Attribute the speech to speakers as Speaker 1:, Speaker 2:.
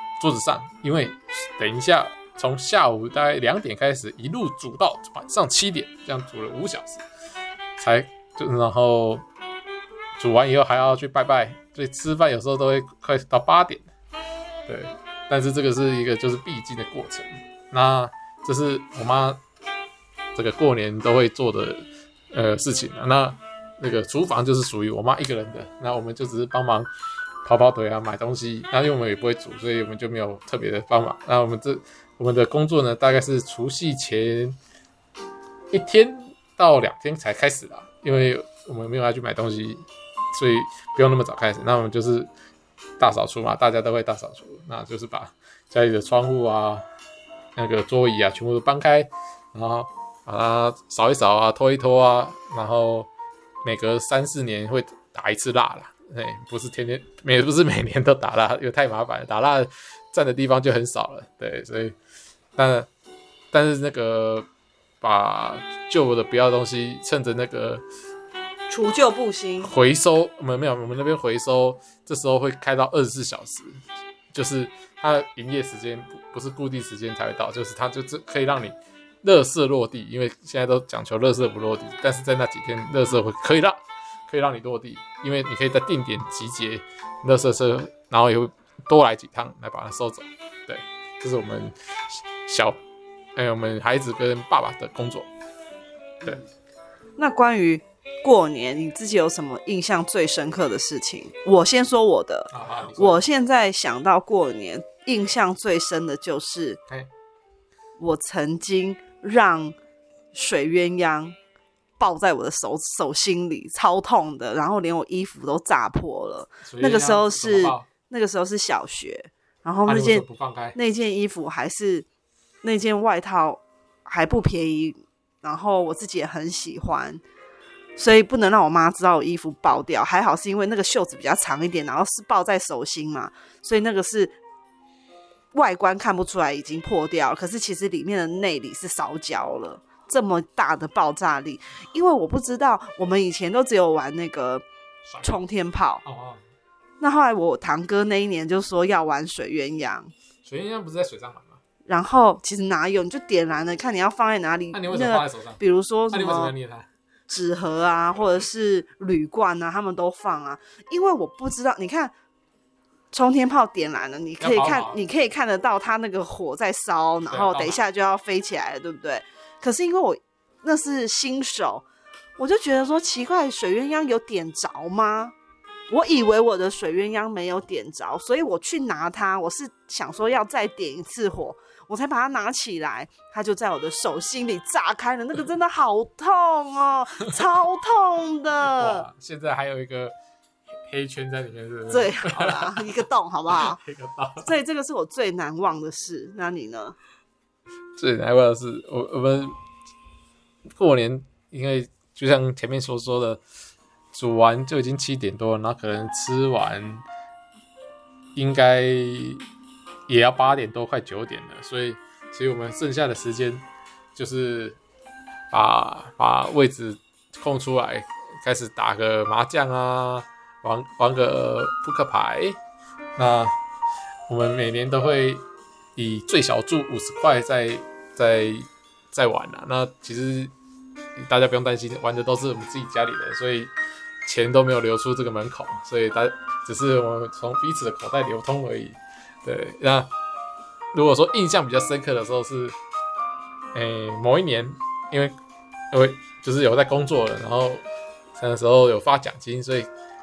Speaker 1: 桌子上，因为等一下从下午大概两点开始，一路煮到晚上七点，这样煮了五小时，才就然后煮完以后还要去拜拜，所以吃饭有时候都会快到八点，对，但是这个是一个就是必经的过程。那这是我妈这个过年都会做的呃事情啊。那那个厨房就是属于我妈一个人的，那我们就只是帮忙跑跑腿啊、买东西。那因为我们也不会煮，所以我们就没有特别的帮忙。那我们这我们的工作呢，大概是除夕前一天到两天才开始啦，因为我们没有要去买东西，所以不用那么早开始。那我们就是大扫除嘛，大家都会大扫除，那就是把家里的窗户啊、那个桌椅啊全部都搬开，然后把它扫一扫啊、拖一拖啊，然后每隔三四年会打一次蜡啦。哎，不是天天，也不是每年都打蜡，因为太麻烦了，打蜡占的地方就很少了。对，所以但但是那个把旧的不要的东西，趁着那个
Speaker 2: 除旧布新，
Speaker 1: 回收，我们没有，我们那边回收，这时候会开到二十四小时，就是它的营业时间不不是固定时间才会到，就是它就是可以让你乐色落地，因为现在都讲求乐色不落地，但是在那几天乐色会可以让可以让你落地，因为你可以在定点集结乐色车，然后也会多来几趟来把它收走。对，这是我们小哎、我们孩子跟爸爸的工作。
Speaker 2: 那关于过年，你自己有什么印象最深刻的事情？我先说我的，
Speaker 1: 啊，
Speaker 2: 我现在想到过年，印象最深的就是
Speaker 1: 哎，
Speaker 2: 我曾经让水鸳鸯抱在我的手手心里，超痛的，然后连我衣服都炸破了。那个时候是那个时候是小学，然后
Speaker 1: 他
Speaker 2: 那
Speaker 1: 们
Speaker 2: 件、
Speaker 1: 不放开。
Speaker 2: 那件衣服还是那件外套还不便宜，然后我自己也很喜欢，所以不能让我妈知道我衣服爆掉。还好是因为那个袖子比较长一点，然后是抱在手心嘛，所以那个是外观看不出来已经破掉了，可是其实里面的内里是烧焦了。这么大的爆炸力，因为我不知道我们以前都只有玩那个
Speaker 1: 爽
Speaker 2: 冲天炮，
Speaker 1: 哦哦，
Speaker 2: 那后来我堂哥那一年就说要玩水鸳鸯，
Speaker 1: 水鸳鸯不是在水上玩吗？
Speaker 2: 然后其实哪有你就点燃了，看你要放在哪里，那
Speaker 1: 那你为什么
Speaker 2: 个
Speaker 1: 放在手上？
Speaker 2: 比如说
Speaker 1: 那
Speaker 2: 什
Speaker 1: 你为什么要
Speaker 2: 么
Speaker 1: 捏它？
Speaker 2: 纸盒 啊，或者是铝罐啊，他们都放啊，因为我不知道，你看。冲天炮点燃了，你可以
Speaker 1: 要跑
Speaker 2: 看
Speaker 1: 跑，
Speaker 2: 你可以看得到它那个火在烧，然后
Speaker 1: 要跑
Speaker 2: 等一下就要飞起来了，对不对？可是因为我那是新手，我就觉得说奇怪，水鸳鸯有点着吗？我以为我的水鸳鸯没有点着，所以我去拿它，我是想说要再点一次火，我才把它拿起来，它就在我的手心里炸开了，那个真的好痛 哦，超痛的。
Speaker 1: 哇，现在还有一个黑圈在里面，是不是？
Speaker 2: 最好啦，一个洞好不好？
Speaker 1: 黑个道。
Speaker 2: 所以这个是我最难忘的事。那你呢？
Speaker 1: 最难忘的是，我我们过年，因为就像前面所说的，煮完就已经七点多了，然后可能吃完应该也要八点多，快九点了，所以所以我们剩下的时间就是把把位置空出来，开始打个麻将啊，玩玩个扑克牌。那我们每年都会以最小注五十块在在在玩啊。那其实大家不用担心，玩的都是我们自己家里人，所以钱都没有流出这个门口，所以大只是我们从彼此的口袋流通而已。对，那如果说印象比较深刻的时候是，诶、某一年，因为因为就是有在工作了，然后那时候有发奖金，所以